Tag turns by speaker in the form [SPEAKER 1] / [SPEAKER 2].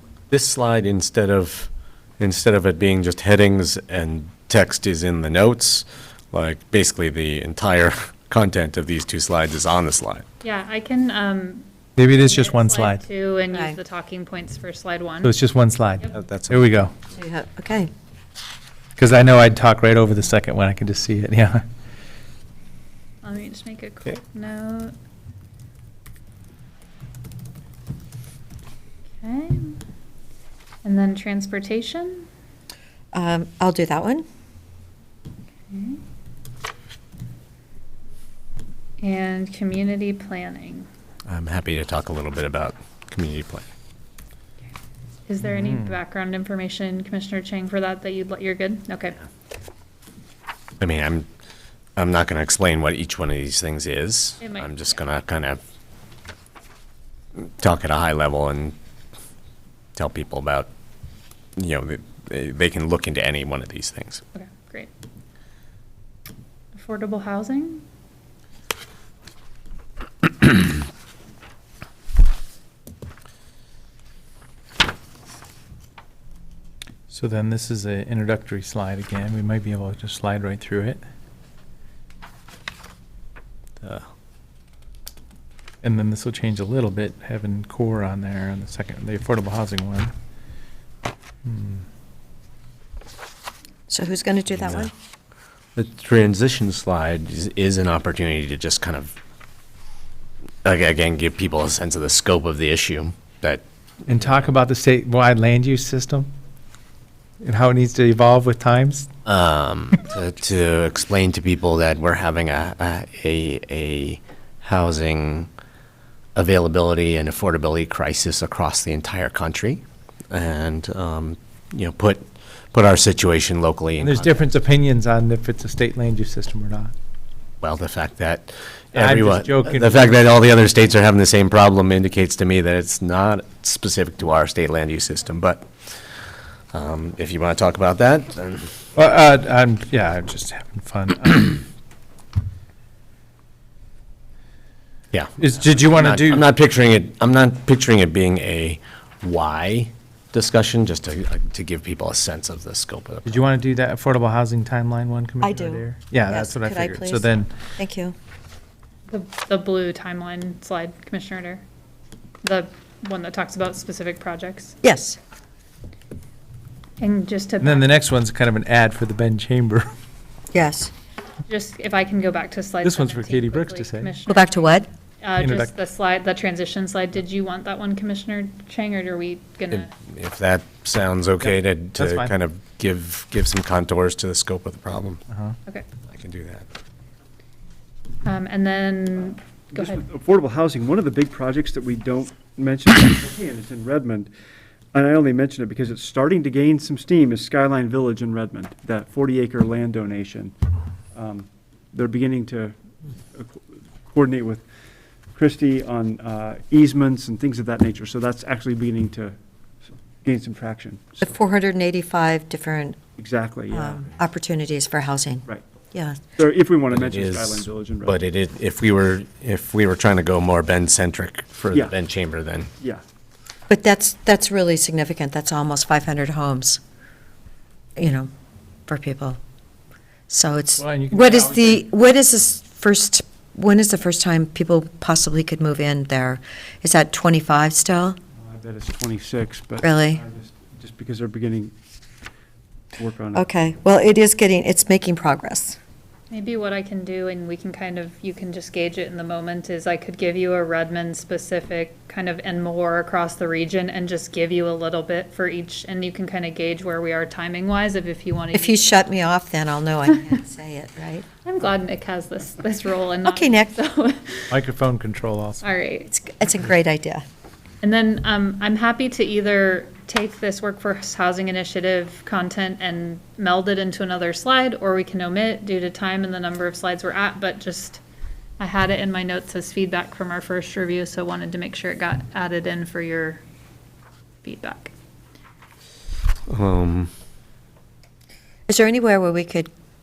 [SPEAKER 1] This slide, instead of, instead of it being just headings and text is in the notes, like, basically the entire content of these two slides is on the slide.
[SPEAKER 2] Yeah, I can, um.
[SPEAKER 3] Maybe it is just
[SPEAKER 2] edit
[SPEAKER 3] one slide. So
[SPEAKER 2] Two and
[SPEAKER 4] Right.
[SPEAKER 2] use the talking points for slide one.
[SPEAKER 3] it's just one slide.
[SPEAKER 1] That- That's,
[SPEAKER 3] There we go.
[SPEAKER 4] So you have- Okay,
[SPEAKER 3] Because I know I'd talk right over the second one. I can just see it, yeah.
[SPEAKER 2] Let me just make a
[SPEAKER 1] Okay.
[SPEAKER 2] quick note. Okay. And then transportation.
[SPEAKER 4] um, I'll do that one.
[SPEAKER 2] Okay. And community planning.
[SPEAKER 1] I'm happy to talk a little bit about community planning.
[SPEAKER 2] Is there any
[SPEAKER 3] Mm.
[SPEAKER 2] background information, Commissioner Chang, for that, that you'd, let- you're good? Okay.
[SPEAKER 1] I mean, I'm, I'm not going to explain what each one of these things is.
[SPEAKER 2] It might-
[SPEAKER 1] I'm just going to kind of talk at a high level and tell people about, you know, they- they, they can look into any one of these things.
[SPEAKER 2] Okay, great. Affordable housing?
[SPEAKER 3] So then this is an introductory slide again. We might be able to just slide right through it.
[SPEAKER 1] Uh,
[SPEAKER 3] And then this will change a little bit, having core on there on the second, the affordable housing one. Hmm.
[SPEAKER 4] So who's going to do that
[SPEAKER 1] Yeah.
[SPEAKER 4] one?
[SPEAKER 1] The transition slide is, is an opportunity to just kind of, ag- again, give people a sense of the scope of the issue that,
[SPEAKER 3] And talk about the statewide land use system and how it needs to evolve with times.
[SPEAKER 1] um, to, to explain to people that we're having a, a- a, a housing availability and affordability crisis across the entire country. And, um, you know, put, put our situation locally in.
[SPEAKER 3] And there's
[SPEAKER 1] context.
[SPEAKER 3] different opinions on if it's a state land use system or not.
[SPEAKER 1] Well, the fact that
[SPEAKER 3] I'm just
[SPEAKER 1] everyone,
[SPEAKER 3] joking.
[SPEAKER 1] the fact that all the other states are having the same problem indicates to me that it's not specific to our state land use system, but um, if you want to talk about that, then
[SPEAKER 3] Well, uh, I'm, yeah, I'm just having fun.
[SPEAKER 1] yeah.
[SPEAKER 3] Is, did you want to
[SPEAKER 1] Not- I'm
[SPEAKER 3] do,
[SPEAKER 1] not picturing it, I'm not picturing it being a why discussion, just to, uh, to give people a sense of the scope of
[SPEAKER 3] did
[SPEAKER 1] it.
[SPEAKER 3] you want to do that affordable housing timeline one, Commissioner
[SPEAKER 4] do.
[SPEAKER 3] Dare? Yeah,
[SPEAKER 4] Yes,
[SPEAKER 3] that's what I
[SPEAKER 4] could I
[SPEAKER 3] figured. So
[SPEAKER 4] please?
[SPEAKER 3] then,
[SPEAKER 4] Thank you.
[SPEAKER 2] The, the blue timeline slide, Commissioner Adair? The one that talks about specific projects?
[SPEAKER 4] Yes,
[SPEAKER 2] And just to,
[SPEAKER 3] and then the
[SPEAKER 2] back-
[SPEAKER 3] next one's kind of an ad for the Ben Chamber.
[SPEAKER 4] yes.
[SPEAKER 2] just if I can go back to slide
[SPEAKER 3] This one's for
[SPEAKER 2] 17
[SPEAKER 3] Katie Brooks to
[SPEAKER 2] quickly,
[SPEAKER 3] say.
[SPEAKER 2] Commissioner-
[SPEAKER 4] Go back to what?
[SPEAKER 2] Uh,
[SPEAKER 3] Introduc-
[SPEAKER 2] just the slide, the transition slide. Did you want that one, Commissioner Chang, or are we gonna?
[SPEAKER 1] If that sounds okay to,
[SPEAKER 3] that's
[SPEAKER 1] to
[SPEAKER 3] fine.
[SPEAKER 1] kind of give, give some contours to the scope of the problem,
[SPEAKER 3] Uh-huh.
[SPEAKER 2] Okay.
[SPEAKER 1] I can do that.
[SPEAKER 2] Um, and then, go
[SPEAKER 5] Just
[SPEAKER 2] ahead.
[SPEAKER 5] with Affordable housing, one of the big projects that we don't mention, and it's in Redmond, and I only mention it because it's starting to gain some steam, is Skyline Village in Redmond, that 40-acre land donation. Um, They're beginning to uh, co- coordinate with Christie on uh, easements and things of that nature, so that's actually beginning to s- gain some traction.
[SPEAKER 4] The
[SPEAKER 5] So-
[SPEAKER 4] 485 different
[SPEAKER 5] Exactly, yeah,
[SPEAKER 4] um, opportunities for housing.
[SPEAKER 5] right.
[SPEAKER 4] Yeah,
[SPEAKER 5] So if we want to
[SPEAKER 1] But it
[SPEAKER 5] mention
[SPEAKER 1] is-
[SPEAKER 5] Skyline Village in
[SPEAKER 1] But it
[SPEAKER 5] Redmond,
[SPEAKER 1] is, if we were, if we were trying to go more Ben-centric for the
[SPEAKER 5] Yeah.
[SPEAKER 1] Ben Chamber, then
[SPEAKER 5] yeah.
[SPEAKER 4] but that's, that's really significant. That's almost 500 homes, you know, for people. So it's,
[SPEAKER 3] Well, and you can
[SPEAKER 4] what is
[SPEAKER 3] allocate-
[SPEAKER 4] the, what is this first, when is the first time people possibly could move in there? Is that 25 still?
[SPEAKER 5] I bet it's 26, but.
[SPEAKER 4] Really?
[SPEAKER 5] I just- Just because they're beginning to work on it.
[SPEAKER 4] Okay, well, it is getting, it's making progress.
[SPEAKER 2] Maybe what I can do, and we can kind of, you can just gauge it in the moment, is I could give you a Redmond specific kind of and more across the region and just give you a little bit for each, and you can kind of gauge where we are timing wise if, if you want to.
[SPEAKER 4] If you shut me off, then I'll know I can't say it, right?
[SPEAKER 2] I'm glad Nick has this, this role and not.
[SPEAKER 4] Okay, Nick.
[SPEAKER 2] so-
[SPEAKER 3] Microphone control also.
[SPEAKER 2] All right.
[SPEAKER 4] It's, it's a great idea.
[SPEAKER 2] And then um, I'm happy to either take this workforce housing initiative content and meld it into another slide, or we can omit due to time and the number of slides we're at, but just, I had it in my notes as feedback from our first review, so wanted to make sure it got added in for your feedback.
[SPEAKER 1] Um,
[SPEAKER 4] Is there anywhere where we could